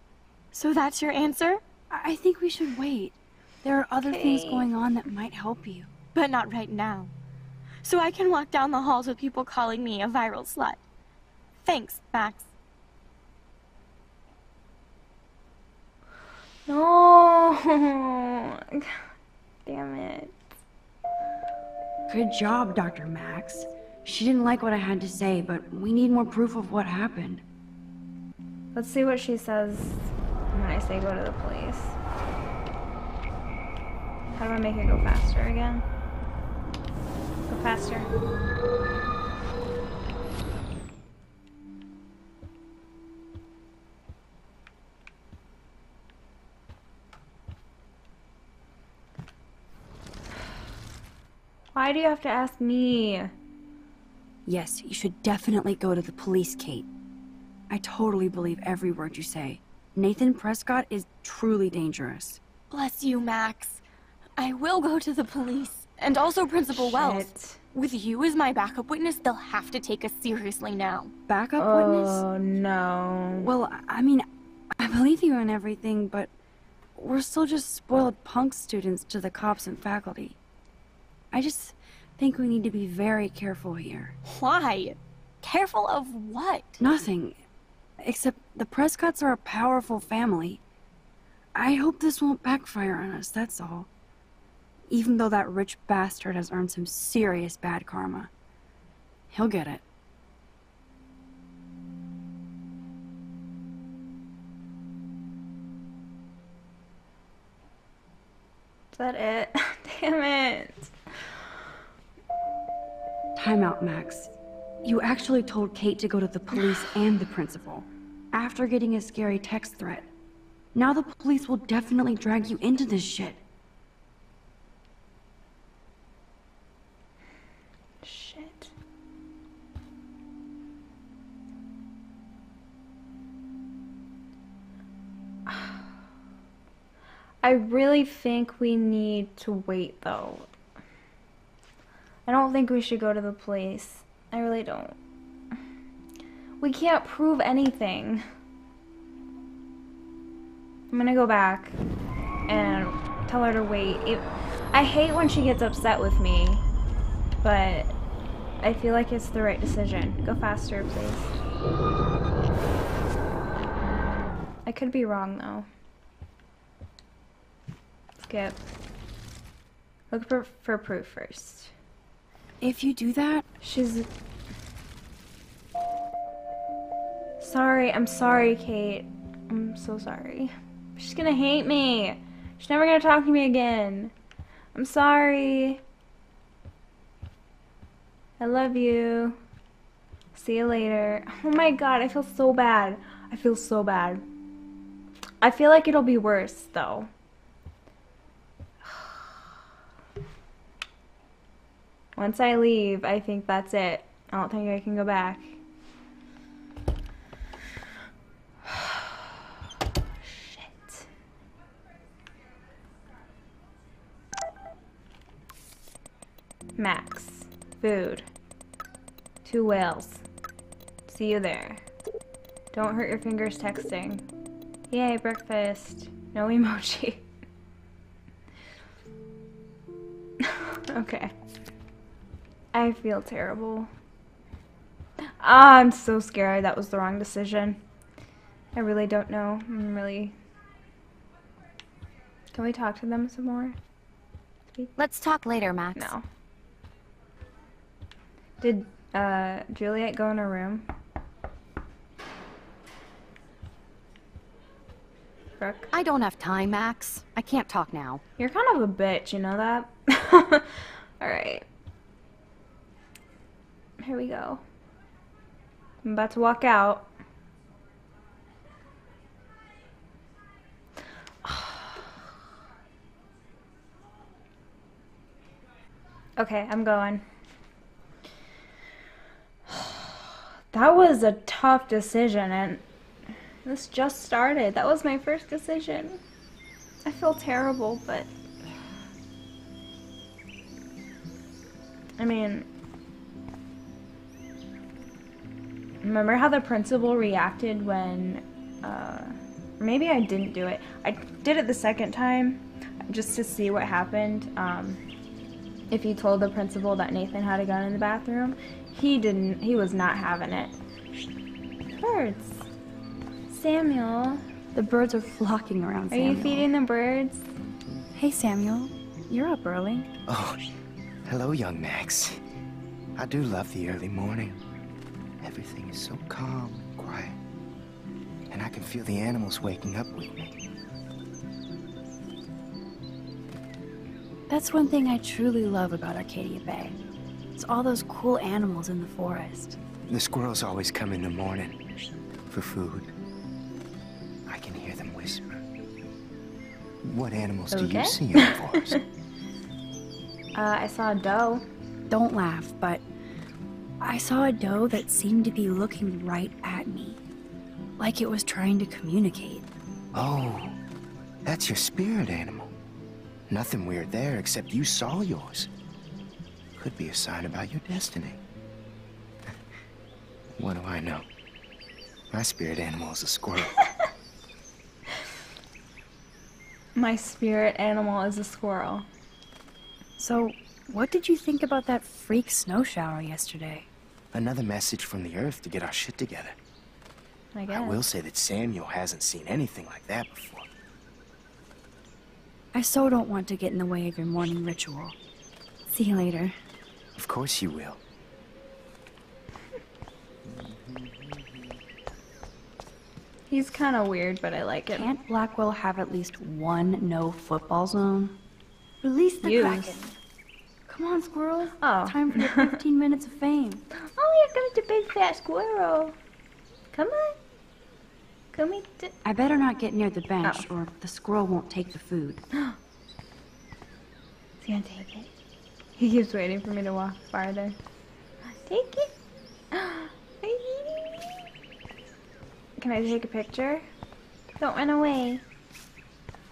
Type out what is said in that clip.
So that's your answer? I I think we should wait. There are other things going on that might help you. But not right now. So I can walk down the halls with people calling me a viral slut. Thanks, Max. No. God damn it. Good job, Dr. Max. She didn't like what I had to say, but we need more proof of what happened. Let's see what she says when I say go to the police. How do I make it go faster again? Go faster. Why do you have to ask me? Yes, you should definitely go to the police, Kate. I totally believe every word you say. Nathan Prescott is truly dangerous. Bless you, Max. I will go to the police. And also Principal Wells. With you as my backup witness, they'll have to take us seriously now. Backup witness? Oh no. Well, I- I mean, I believe you and everything, but we're still just spoiled punk students to the cops and faculty. I just think we need to be very careful here. Why? Careful of what? Nothing. Except the Prescotts are a powerful family. I hope this won't backfire on us, that's all. Even though that rich bastard has earned some serious bad karma. He'll get it. Is that it? Damn it. Time out, Max. You actually told Kate to go to the police and the principal after getting a scary text threat. Now the police will definitely drag you into this shit. Shit. I really think we need to wait though. I don't think we should go to the police. I really don't. We can't prove anything. I'm gonna go back and tell her to wait. It, I hate when she gets upset with me, but I feel like it's the right decision. Go faster, please. I could be wrong though. Skip. Look for, for proof first. If you do that, She's. Sorry, I'm sorry, Kate. I'm so sorry. She's gonna hate me. She's never gonna talk to me again. I'm sorry. I love you. See you later. Oh my god, I feel so bad. I feel so bad. I feel like it'll be worse, though. Once I leave, I think that's it. I don't think I can go back. Shit. Max. Food. Two whales. See you there. Don't hurt your fingers texting. Yay, breakfast. No emoji. okay. I feel terrible. Ah, I'm so scared. That was the wrong decision. I really don't know. I'm really. Can we talk to them some more? Let's talk later, Max. No. Did uh, Juliet go in her room? Brooke? I don't have time, Max. I can't talk now. You're kind of a bitch, you know that? Alright. Here we go. I'm about to walk out. Okay, I'm going. That was a tough decision, and this just started. That was my first decision. I feel terrible, but. I mean. Remember how the principal reacted when. Uh, maybe I didn't do it. I did it the second time just to see what happened. Um, if you told the principal that Nathan had a gun in the bathroom, he didn't, he was not having it. Birds. Samuel, The birds are flocking around are you feeding the birds? Hey, Samuel. You're up early. Oh, hello, young Max. I do love the early morning. Everything is so calm and quiet. And I can feel the animals waking up with me. That's one thing I truly love about Arcadia Bay. It's all those cool animals in the forest. The squirrels always come in the morning for food. I can hear them whisper. What animals do you see in the forest? Uh, I saw a doe. Don't laugh, but I saw a doe that seemed to be looking right at me. Like it was trying to communicate. oh, that's your spirit animal. Nothing weird there except you saw yours. Could be a sign about your destiny. What do I know? My spirit animal is a squirrel. My spirit animal is a squirrel. So, what did you think about that freak snow shower yesterday? Another message from the Earth to get our shit together. I guess. I will say that Samuel hasn't seen anything like that before. I so don't want to get in the way of your morning ritual. See you later. Of course you will. He's kind of weird, but I like it. Can't Blackwell have at least one no football zone? Release the Use. Kraken. Come on, squirrel. Oh. Time for your 15 minutes of fame. Oh, here comes the big fat squirrel. Come on. Come eat it. I better not get near the oh. bench, Oh. or the squirrel won't take the food. He's gonna take it. He keeps waiting for me to walk farther. Take it. Are you eating me? Can I take a picture? Don't run away.